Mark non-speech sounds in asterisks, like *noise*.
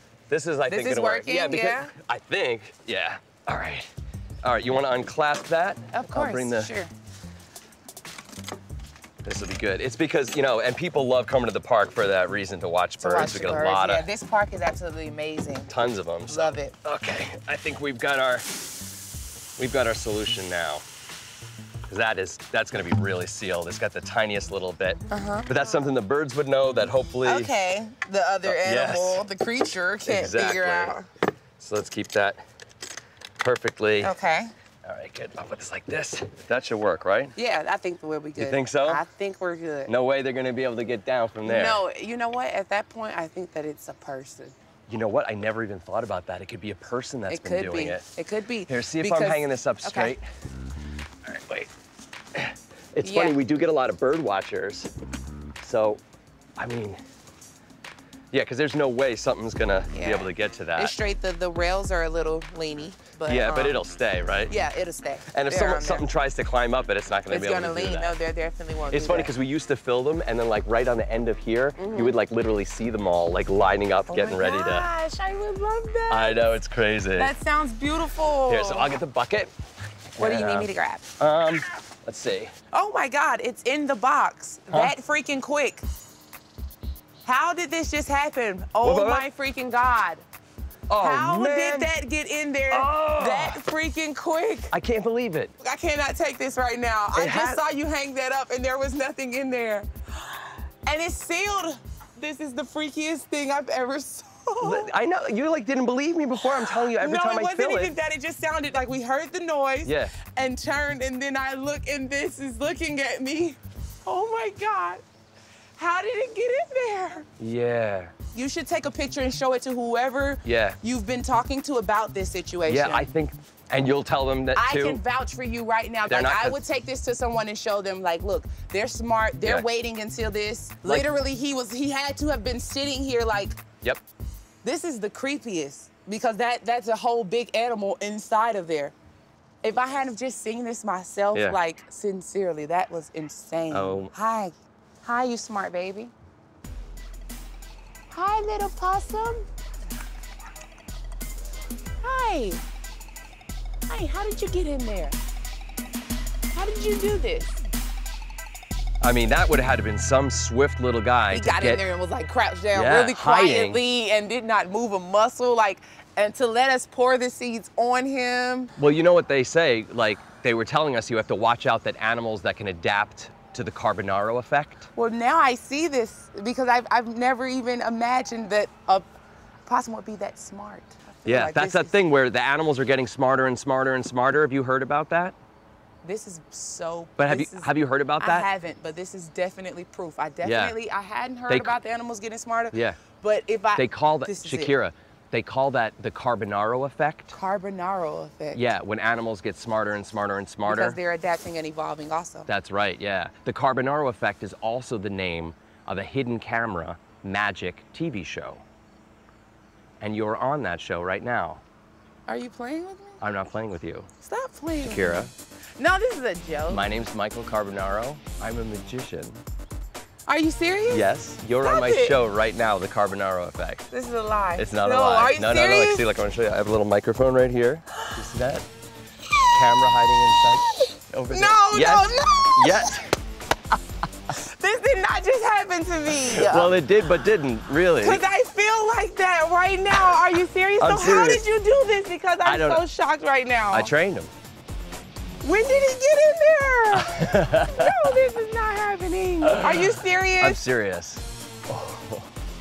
this is I This think is gonna work. working, Yeah, because yeah? I think, yeah. All right. All right, you want to unclasp that? Of course, I'll bring the, sure. This will be good. It's because, you know, and people love coming to the park for that reason to watch To birds. watch we get a birds. lot yeah, of, this park is absolutely amazing. tons of them. so- Love it. Okay, I think we've got our, we've got our solution now. 'Cause that is, that's gonna be really sealed. It's got the tiniest little bit. Uh-huh. But that's something the birds would know that hopefully. Okay, the other Uh, yes. animal, the creature, can't figure out. So let's keep that perfectly. Okay. All right, good. I'll put this like this. That should work, right? Yeah, I think we'll be good. You think so? I think we're good. No way they're gonna be able to get down from there. No, you know what? At that point, I think that it's a person. You know what? I never even thought about that. It could be a person that's it been could doing be. it. It could be. Here, see if I'm hanging this up Okay. straight. All right, wait. It's Yeah. funny, we do get a lot of bird watchers. So, I mean, yeah, because there's no way something's gonna be able to get to that. It's straight. The, the rails are a little leany, but yeah, but um, it'll stay, right? Yeah, it'll stay. And if someone, something tries to climb up it, it's not gonna it's be able to. It's gonna to do lean. that. No, there definitely won't. It's do funny because we used to fill them, and then like right on the end of here, Mm-hmm. you would like literally see them all like lining up, Oh getting ready to. Oh my gosh, I would love that. I know it's crazy. That sounds beautiful. Here, so I'll get the bucket. What do you need Yeah. me to grab? Um, let's see. Oh my God, it's in the box. That freaking quick. How did this just happen? Oh my freaking God. Oh How man, did that get in there Oh. that freaking quick? I can't believe it. I cannot take this right now. I just saw you hang that up and there was nothing in there. And it's sealed. This is the freakiest thing I've ever saw. I know you like didn't believe me before. I'm telling you every no, time it I wasn't even that. It just sounded like we heard the noise Yeah. and turned, and then I look, and this is looking at me. Oh my God. How did it get in there? Yeah. You should take a picture and show it to whoever Yeah. you've been talking to about this situation. Yeah, I think, and you'll tell them that I too. can vouch for you right now. They're like I would take this to someone and show them, like, look, they're smart. They're Yeah. waiting until this. Like- Literally, he was he had to have been sitting here like, Yep. this is the creepiest because that that's a whole big animal inside of there. If I hadn't just seen this myself, Yeah. like sincerely, that was insane. Oh. Hi, hi, you smart baby. Hi, little possum. Hi. Hi, how did you get in there? How did you do this? I mean, that would have had to been some swift little guy He to got get. in there and was like crouched down Yeah, really hiding. quietly and did not move a muscle, like, and to let us pour the seeds on him. Well, you know what they say? Like they were telling us, you have to watch out that animals that can adapt to the Carbonaro effect. Well, now I see this because I've, I've never even imagined that a possum would be that smart. Yeah, like that's that is- thing where the animals are getting smarter and smarter and smarter. Have you heard about that? This is so. But have you is- have you heard about that? I haven't, but this is definitely proof. I definitely I hadn't heard They- about the animals getting smarter. Yeah. But if I They call that is it. They call that the Carbonaro effect. Carbonaro effect. Yeah, when animals get smarter and smarter and smarter. Because they're adapting and evolving also. That's right, yeah. The Carbonaro effect is also the name of a hidden camera magic TV show. And you're on that show right now. Are you playing with me? I'm not playing with you. Stop playing. Shakira. No, this is a joke. my name's Michael Carbonaro. I'm a magician. Are you serious? Yes, you're on my it. show right now, The Carbonaro Effect. This is a lie. It's not no, a lie. Are you no, serious? no, no. Like, see, look, I want to show you. I have a little microphone right here. You see that? Camera hiding inside over there. No, yes. no, no. Yes. *laughs* This did not just happen to me. Well, it did, but didn't really. Because I feel like that right now. Are you serious? I'm so how did you do this? Because I I'm don't so know. shocked right now. I trained him. When did he get in there? *laughs* no, this is not happening. Are you serious? I'm serious.